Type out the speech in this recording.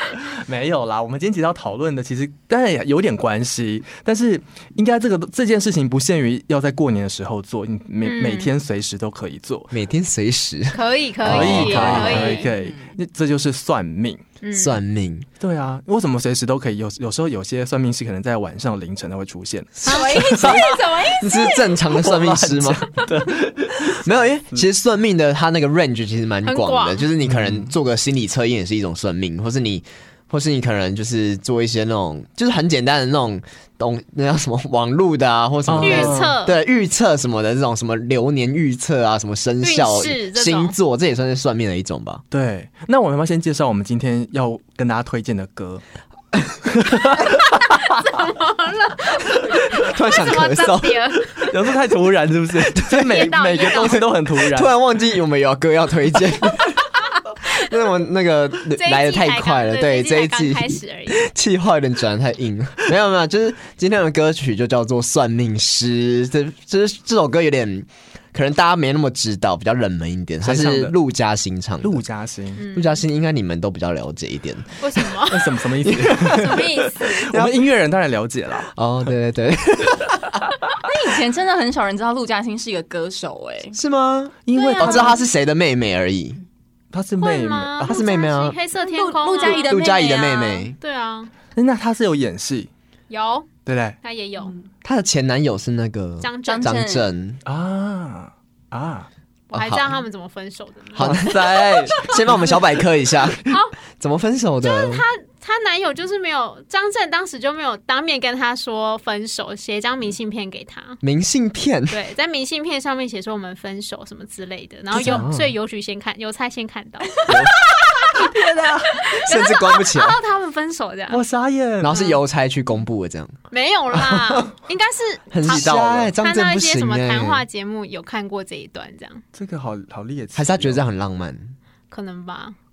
没有啦。我们今天其实要讨论的，其实当然也有点关系，但是应该这个这件事情不限于要在过年的时候做，你每、嗯每天随时都可以做。每天随时可以可嗯哦可以以可以可以以，可以，那这就是算命。嗯算命，对啊，为什么随时都可以？有有时候有些算命师可能在晚上凌晨才会出现。什么意 思？什么意这思？是正常的算命师吗？ 没有，因为其实算命的他那个 range 其实蛮很广的，广嗯就是你可能做个心理测验也是一种算命，或是你，或是你可能就是做一些那种就是很简单的那种东那叫什么网络的啊，或什么哦的预测对预测什么的这种什么流年预测啊，什么生肖运势、这种星座，这也算是算命的一种 吧。对，那我们要不要先介绍我们今天要跟大家推荐的歌？突然想什么咳 张嗽，别尔？有时候太突然，是不 是？就是每噎到每个噎到东西都很突然 突。然忘记有没有歌要推荐。那我那个这一季 来的太才刚快了，对，这一才刚季开始而 已。气话有点转得太硬了，没有没有，就是今天的歌曲就叫做《算命师》，这这这首歌有点可能大家没那么知道，比较冷门一点，它谁唱的是陆嘉欣唱的。陆嘉欣，陆嘉欣应该你们都比较了解一点为什么？那什么什 么意思？什么意思？我们音乐人当然了解啦， 哦，对对对， 以前真的很少人知道陆嘉欣是一个歌手哎、是吗？因为我哦知道她是谁的妹妹而已，她是啊会妹妹，吗？ 啊她是妹妹啊陆嘉欣黑色天陆空啊，陆嘉怡的妹妹啊陆嘉怡的妹妹，对啊，那她是有演戏，有对不对？他也有嗯她的前男友是那个张震张，张震震。啊啊，我还知道他们怎么分手的呢。好，在 先帮我们小百科一下，怎么分手的？她男友就是没有张震，当时就没有当面跟她说分手，写一张明信片给她。明信 片，对，在明信片上面写说我们分手什么之类 的，然后这啊邮所以邮局先看，邮差先看到， 甚至关不起来然，后他们分手这样我傻眼然，后是邮差去公布的，这样没 有啦，应该是很好吓欸张看震到不一些什行么哎，谈话节目有看过这一段这样，这个好好猎奇哦，还是他觉得这样很浪 漫？可能吧。